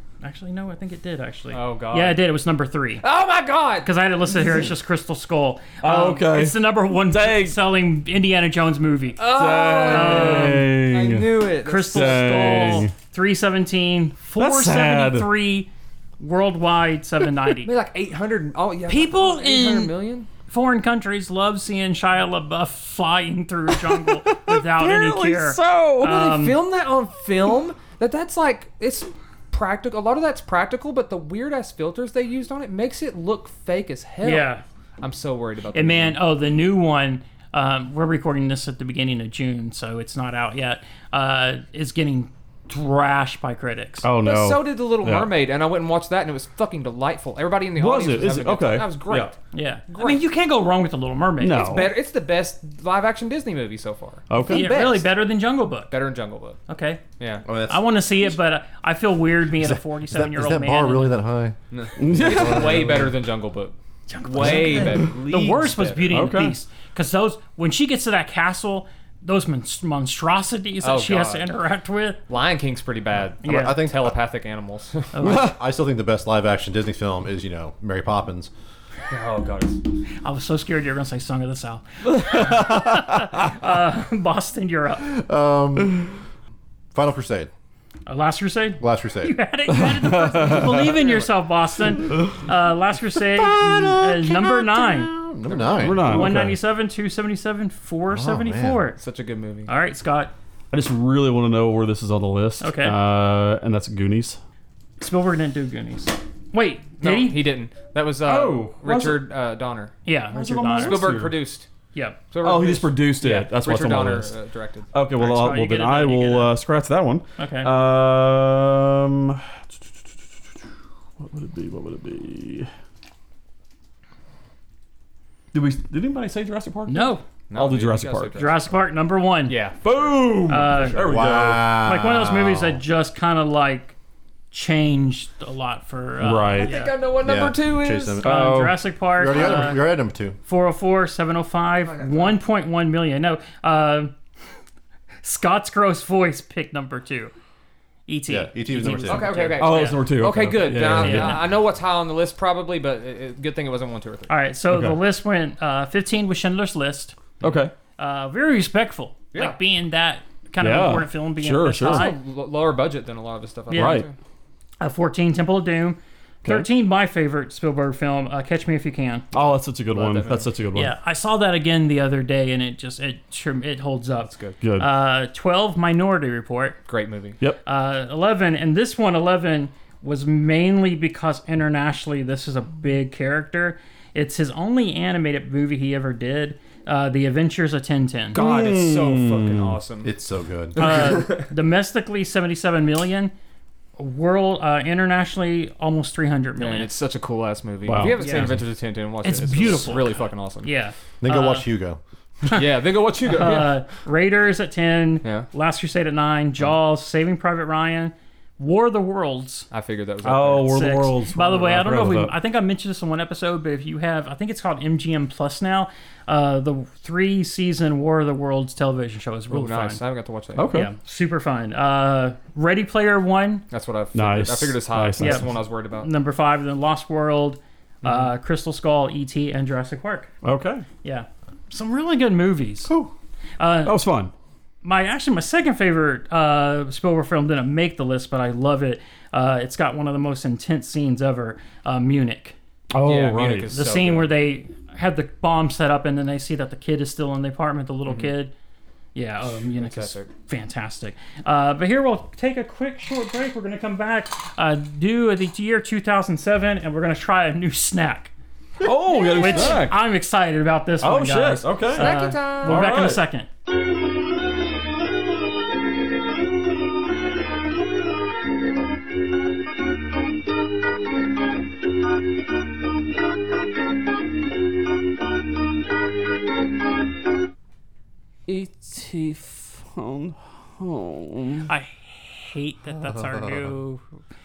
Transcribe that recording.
Actually, no, I think it did. Actually, Oh, God. yeah, it did. It was number three. oh my God! Because I had it listed here, it's just Crystal Skull. Oh, Um, okay. It's the number one Dang. Oh, selling Indiana Jones movie. Oh, Dang. I knew it. Crystal Skull, Dang. 317, That's sad. 473, worldwide 790. Maybe like 800. Oh, yeah. People 800 in- million? Foreign countries love seeing Shia LaBeouf flying through a jungle without any Uh, Apparently care. so. No, they filmed that on film. That that's like it's practical. A lot of that's practical, but the weird ass filters they used on it makes it look fake as hell. Yeah. I'm so worried about that. And man, oh, the new one. Um, we're recording this at the beginning of June, so it's not out yet. Uh, is getting thrashed by critics. oh But no. so did the Little Yeah. Mermaid, and I went and watched that, and it was fucking delightful. Everybody in the Was audience it? was Is having a it? good time. Okay. That was great. Yeah, I mean, you can't go wrong with the Little Mermaid. No. it's Better. It's the best live action Disney movie so far. Okay. yeah, best. really better than Jungle Book. Better than Jungle Book. Okay, Yeah. Oh, that's, I want to see it, but uh, I feel weird being a is that, is forty-seven-year-old that man. bar really that high? It's way better than Jungle Book. Way better. the worst was Beauty and Okay. the Beast because those when she gets to that castle, those mon- monstrosities that Oh, she has to God. interact with. Lion King's pretty bad. Yeah. I think Telepathic animals. oh I still think the best live action Disney film is, you know, Mary Poppins. Oh, god. I was so scared you were going to say "Song of the South." uh, Boston, Uh, you're up. Final Crusade. Uh, Last Crusade. Last Crusade. You had it- you had it the first- Believe in yourself, Boston. Uh, Last Crusade, uh, number nine. Number nine. We're not. One Okay. Oh, ninety-seven, two seventy-seven, four seventy-four. Such a good movie. All right, Scott. I just really want to know where this is on the list. Okay. Uh, and that's Goonies. Spielberg didn't do Goonies. Wait, did No, he? he didn't. That was uh, Oh, was Richard uh, Donner. Yeah, was Richard it on my Donner. list? Spielberg Sure. produced. Yeah. So Oh, he just produced it. Yeah, That's what's Richard on my Donner list. uh, directed. Okay. Well, That's I'll- fine, well you get then it, I you get will it. uh, scratch that one. Okay. Um. What would it be? What would it be? Did we? Did anybody say Jurassic Park? no. No, I'll do dude, you Jurassic guys Park. are- Jurassic Park number one. Yeah. Boom. Uh, there we go. Wow. Like one of those movies that just kind of like changed a lot for uh, Right. yeah. I think I know what number Yeah, two Chase is. them. Um, Oh. Jurassic Park. You already had, uh, number- you already had number two. 404, 705, Oh, 1.1 million. No, uh, Scott's gross voice picked number two. E E.T. Yeah, E.T. was number two. Okay, okay, okay. Oh, it's number two. okay, good. Yeah, Now, yeah, yeah. I I know what's high on the list probably, but it, it, good thing it wasn't one, two, or three. All right, so Okay. the list went uh, 15 was Schindler's List. Okay. Uh, very respectful. Yeah. Like being that kind of Yeah. important film, being at Sure, the sure. time. L- lower budget than a lot of the stuff. I Yeah. Right. Uh, 14, Temple of Doom. 13, my favorite Spielberg film, uh, Catch Me If You Can. Oh, that's such a good one. that That's such a good one. Yeah, I saw that again the other day, and it just it sure it holds up. That's good. Good. Uh, 12, Minority Report. Great movie. yep. Uh, 11, and this one, 11, was mainly because internationally this is a big character. It's his only animated movie he ever did, uh, The Adventures of Tintin. God, it's so fucking awesome. It's so good. Uh, domestically, 77 million. world uh, internationally almost 300 million. Man, it's such a cool ass movie. Wow. If you haven't Yeah. seen Adventures of Tintin, watch It's it. beautiful. really fucking awesome. yeah. Then go Uh, watch Hugo. yeah. Then go watch Hugo. Yeah. Uh, Raiders at 10, Yeah. Last Crusade at 9, Jaws, Saving Private Ryan, War of the Worlds. I figured that was. up Oh, there. War of the six. Worlds. By the way, I don't know if we. forgot about I think I mentioned this in one episode, but if you have, I think it's called MGM Plus now. Uh, the three season War of the Worlds television show is really Ooh, nice. I fun. haven't got to watch that. that. yet. Okay. Yeah, super fun. Uh, Ready Player One, That's what I figured. Nice. I figured it's high. Nice, That's nice. the one I was worried about. number five, then Lost World, uh, Mm-hmm. Crystal Skull, ET, and Jurassic Park. Okay. Yeah, some really good movies. Cool. Uh, that was fun. my actually my second favorite uh, Spielberg film didn't make the list, but I love it. Uh, it's got one of the most intense scenes ever, uh, Munich. Oh, yeah, right. Munich is The so scene good. where they have the bomb set up and then they see that the kid is still in the apartment, the Mm-hmm. little kid. Yeah, oh, Munich Fantastic. is fantastic. Uh, but here we'll take a quick short break. We're going to come back, uh, do the year 2007, and we're going to try a new snack. Oh, we got a Which snack. I'm excited about this Oh, one, guys. shit. Okay. Uh, We'll All be back in a right. second. E.T. phone home. I hate that that's our new